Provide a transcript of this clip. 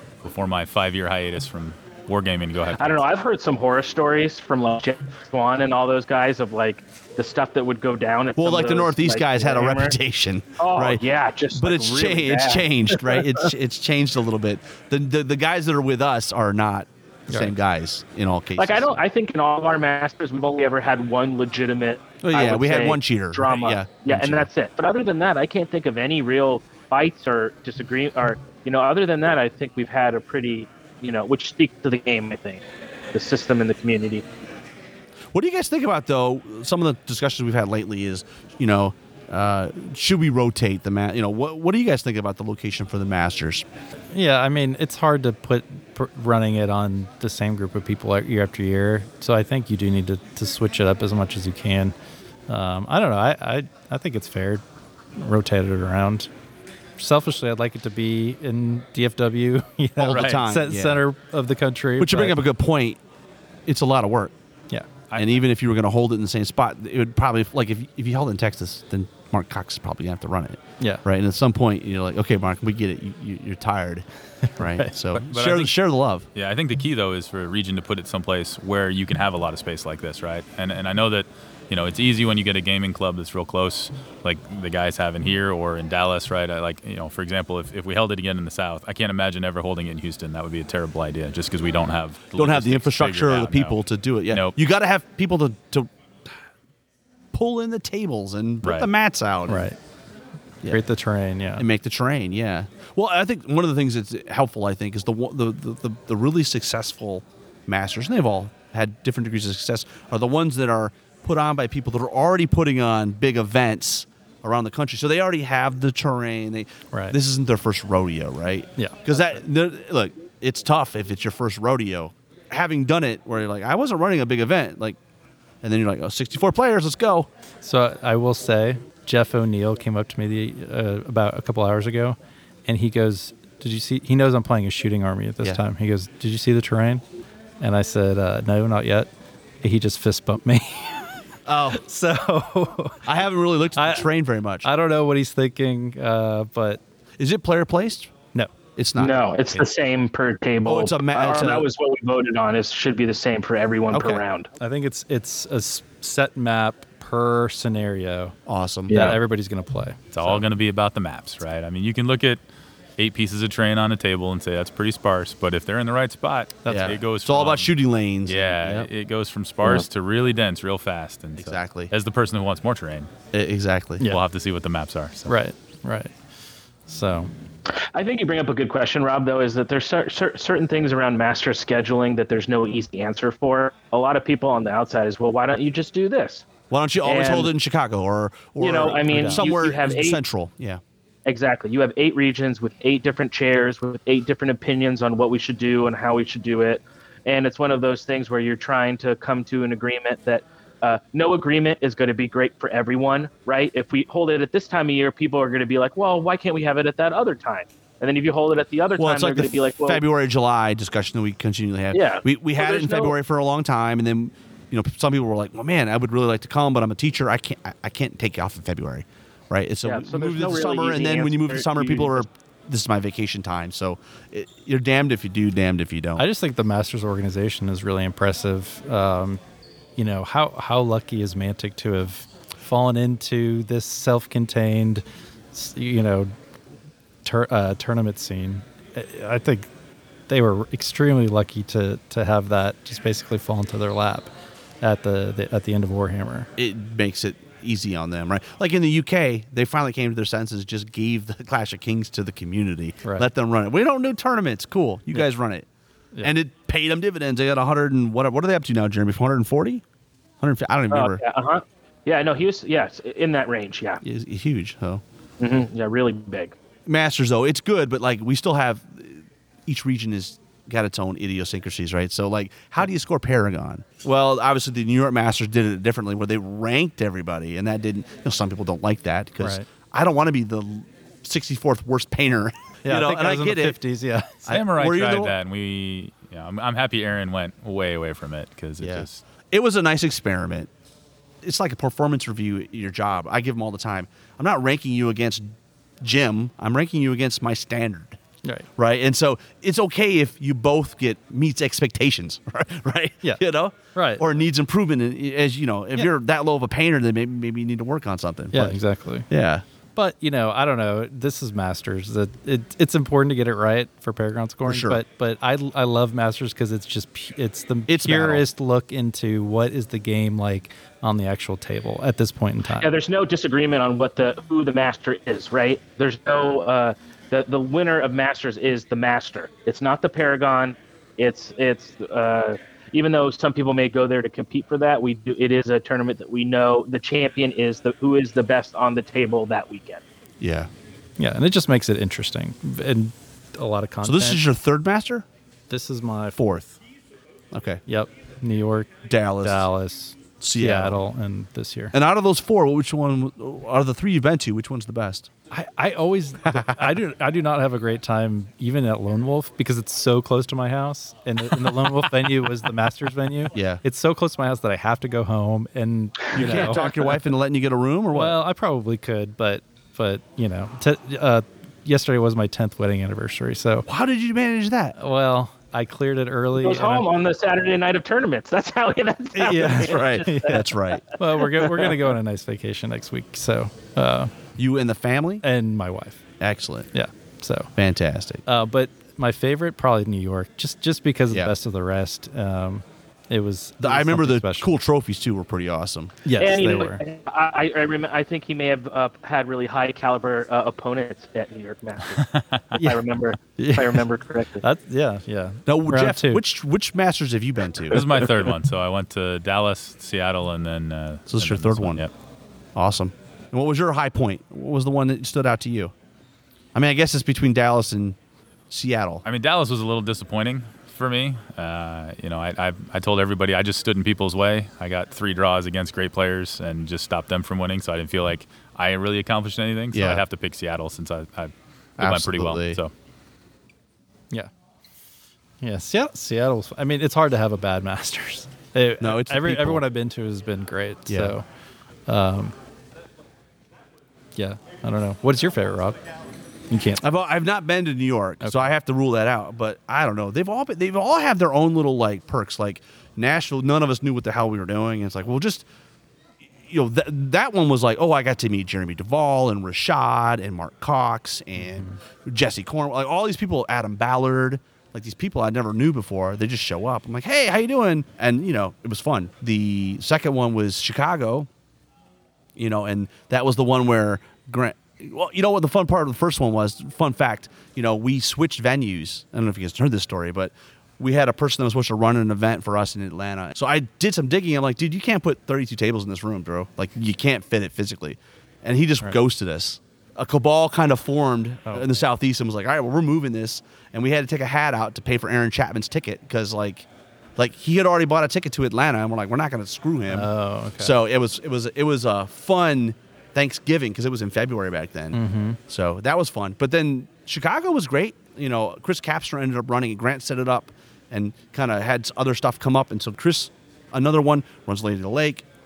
before my five-year hiatus from wargaming to go have. I don't know. I've heard some horror stories from like Jeff Swan and all those guys of like the stuff that would go down. At Well, some of like the those, Northeast like, guys had a Warhammer. reputation, Oh right? yeah, just But like, it's really cha- it's bad. changed, right? It's it's changed a little bit. The the, the guys that are with us are not the same guys in all cases. Like I don't. I think in all of our masters, we've only ever had one legitimate. Oh, I yeah, would we had say, one cheater, right? Drama. Yeah, yeah, one and cheater. that's it. But other than that, I can't think of any real fights or disagree or you know. Other than that, I think we've had a pretty you know, which speaks to the game. I think the system and the community. What do you guys think about though? Some of the discussions we've had lately is, you know, uh, should we rotate the ma You know, what what do you guys think about the location for the Masters? Yeah, I mean, it's hard to put pr- running it on the same group of people like, year after year. So I think you do need to, to switch it up as much as you can. Um, I don't know. I, I, I think it's fair. Rotate it around. Selfishly, I'd like it to be in DFW, you know, All the Right. time, cen- yeah. center of the country. But you bring up but- a good point. It's a lot of work, yeah. and even if you were going to hold it in the same spot, it would probably like if if you held it in Texas, then Mark Cox is probably going to have to run it. Yeah. Right. And at some point, you're like, okay, Mark, we get it. You, you, you're tired, right? So But- but I share think- share the love. Yeah, I think the key though is for a region to put it someplace where you can have a lot of space like this, right? And and I know that you know it's easy when you get a gaming club that's real close, like the guys have in here or in Dallas, right? I, like you know, for example, if, if we held it again in the South, I can't imagine ever holding it in Houston. That would be a terrible idea, just because we don't have Don't have the logistics infrastructure or figured the out, no. people to do it. Yeah. Nope. You got to have people to to pull in the tables and put Right. the mats out. Right. Create the terrain. Yeah. and make the train. Yeah. Well, I think one of the things that's helpful, I think, is the one- the the, the, the really successful masters, and they've all had different degrees of success, are the ones that are put on by people that are already putting on big events around the country. So they already have the terrain. They Right. This isn't their first rodeo, right? Yeah. Because that the- look, it's tough if it's your first rodeo. Having done it, where you're like, I wasn't running a big event, like, and then you're like, oh, 64 players, let's go. So I will say, Jeff O'Neill came up to me the, uh, about a couple hours ago, and he goes, "Did you see?" He knows I'm playing a shooting army at this Yeah. time. He goes, "Did you see the terrain?" And I said, uh, "No, not yet." He just fist bumped me. Oh, so I haven't really looked at the I- train very much. I don't know what he's thinking, uh, but Is it player placed? no. It's not. no, it's the same per table. Uh, Oh, it's a ma- it's Um, a- that was what we voted on. It should be the same for everyone Okay. per round. I think it's it's a s- set map per scenario Awesome. that Yeah. everybody's going to play. It's all going to be about the maps, right? I mean, you can look at eight pieces of terrain on a table and say that's pretty sparse, but if they're in the right spot, yeah. it goes. It's all about from- shooting lanes. Yeah, Yep. it- it goes from sparse to really dense, real fast. And so, Exactly. as the person who wants more terrain, E- exactly. Yeah. we'll have to see what the maps are. So. Right, right. So I think you bring up a good question, Rob. Though, is that there's cer- cer- certain things around master scheduling that there's no easy answer for. A lot of people on the outside is, well, why don't you just do this? Why don't you always And- hold it in Chicago or, or You know, I mean, you- somewhere you have eight- central? Yeah. Exactly. You have eight regions with eight different chairs with eight different opinions on what we should do and how we should do it. And it's one of those things where you're trying to come to an agreement that uh, no agreement is going to be great for everyone, right? If we hold it at this time of year, people are going to be like, well, why can't we have it at that other time? And then if you hold it at the other Well, time, it's they're like the going to be like, well, February July discussion that we continually have. Yeah. We we So had it in there's no- February for a long time, and then you know some people were like, "Well, man, I would really like to come, but I'm a teacher. I can't I, I can't take off in February, right?" And so Yeah, we so moved there's it to no really summer, and easy then when you move to answer. summer, You people are just- this is my vacation time, so it, you're damned if you do, damned if you don't. I just think the Masters organization is really impressive. Um, you know how how lucky is Mantic to have fallen into this self-contained, s- you know, tur- uh, tournament scene. I- I think they were extremely lucky to to have that just basically fall into their lap at the, the at the end of Warhammer. it makes it easy on them, right? Like in the UK, they finally came to their senses, just gave the Clash of Kings to the community, Right. let them run it. We don't do tournaments, cool. You guys run it, Yeah. and it paid them dividends. They got 100 and what? What are they up to now, Jeremy? 440, 150? I don't even Oh, remember. yeah, uh-huh. Yeah, no, he was, yes, in that range. Yeah. It's huge, though. Yeah, really big. Masters though, it's good, but like we still have each region is got its own idiosyncrasies, right? So like how do you score Paragon? Well, obviously the New York Masters did it differently where they ranked everybody and that didn't you know some people don't like that because Right. I don't want to be the 64th worst painter. you know, I think and I I was get in the it. 50s. Yeah, Samurai were you tried the- that, and we. Yeah, I'm, I'm happy Aaron went way away from it because it Yeah. just. It was a nice experiment. It's like a performance review at your job. I give them all the time. I'm not ranking you against Jim, I'm ranking you against my standard. Right. Right. And so it's okay if you both get meets expectations, right? right? Yeah. You know? Right. Or needs improvement in- as you know, if Yeah. you're that low of a painter, then maybe, maybe you need to work on something. Yeah, But- exactly. Yeah. But you know, I don't know. This is Masters. That it, it's important to get it right for Paragon scoring. sure. But but I I love Masters because it's just pu- it's the It's battle. purest look into what is the game like on the actual table at this point in time. Yeah, there's no disagreement on what the who the master is, right? There's no uh, the the winner of masters is the master. It's not the paragon. It's it's uh, even though some people may go there to compete for that, we do. It is a tournament that we know the champion is the who is the best on the table that weekend. Yeah. Yeah, and it just makes it interesting and a lot of So content. this is your third master? this is my four. Fourth. Okay. Yep, New York, Dallas. Dallas, Seattle. Seattle, and this year. And out of those four, which one out of the three you've been to, which one's the best? I, I always I do I do not have a great time even at Lone Wolf because it's so close to my house and the, and the Lone Wolf venue was the Masters venue. Yeah. it's so close to my house that I have to go home and you, know, Can't talk your wife into letting you get a room or what? Well, I probably could, but but you know, t- uh, yesterday was my tenth wedding anniversary, so How did you manage that? well I cleared it early. Goes and I'm- home on the Saturday night of tournaments. That's how. That's how Yeah, that's right. That's right. well, we're go- we're gonna go on a nice vacation next week. So uh, You and the family? and my wife, Excellent. yeah. So Fantastic. Uh, but my favorite, probably New York, just just because of Yeah. the best of the rest. Um, it was. it The- I was remember something the special. cool trophies too were pretty awesome. Yes, and you they know, were. I I, rem- I think he may have uh, had really high caliber uh, opponents at New York Masters. if I Yeah. Uh, remember, if I remember correctly. That, yeah, yeah. Now, Round Jeff, two. which which masters have you been This to? is my third one. So I went to Dallas, Seattle, and then. Uh, So this is and your then third one. Yep. awesome. And what was your high point? What was the one that stood out to you? I mean, I guess it's between Dallas and Seattle. I mean, Dallas was a little disappointing for me. Uh, you know, I, I, I told everybody I just stood in people's way. I got three draws against great players and just stopped them from winning. So I didn't feel like I really accomplished anything. So Yeah. I'd have to pick Seattle since I, I it went pretty well. Absolutely. So yeah, yeah. Seattle, Seattle's. I mean, it's hard to have a bad Masters. It- No, it's the every, people. everyone I've been to has been great. Yeah. So, um, yeah. I don't know. What's your favorite, Rob? You can't. I've I've not been to New York, so I have to rule that out. But I don't know. They've all been, they've all have their own little like perks. Like Nashville, none of us knew what the hell we were doing. And it's like, well, just you know that that one was like, oh, I got to meet Jeremy Duvall and Rashad and Mark Cox and Jesse Cornwell, like all these people, Adam Ballard, like these people I never knew before. They just show up. I'm like, hey, how you doing? And you know, it was fun. The second one was Chicago, you know, and that was the one where Grant. Well, you know what the fun part of the first one was? Fun fact, you know, we switched venues. I don't know if you guys heard this story, but we had a person that was supposed to run an event for us in Atlanta. So I did some digging. I'm like, dude, you can't put 32 tables in this room, bro. Like, you can't fit it physically. And he just ghosted us. A cabal kind of formed in the southeast and was like, all right, well, we're moving this. And we had to take a hat out to pay for Aaron Chapman's ticket because, like, like he had already bought a ticket to Atlanta, and we're like, we're not going to screw him. Oh, okay. So it was it was it was a fun Thanksgiving because it was in February back then. Mm-hmm. So that was fun. But then Chicago was great. You know, Chris Capster ended up running, and Grant set it up, and kind of had other stuff come up. And so Chris, another one, runs Lady of the Lake.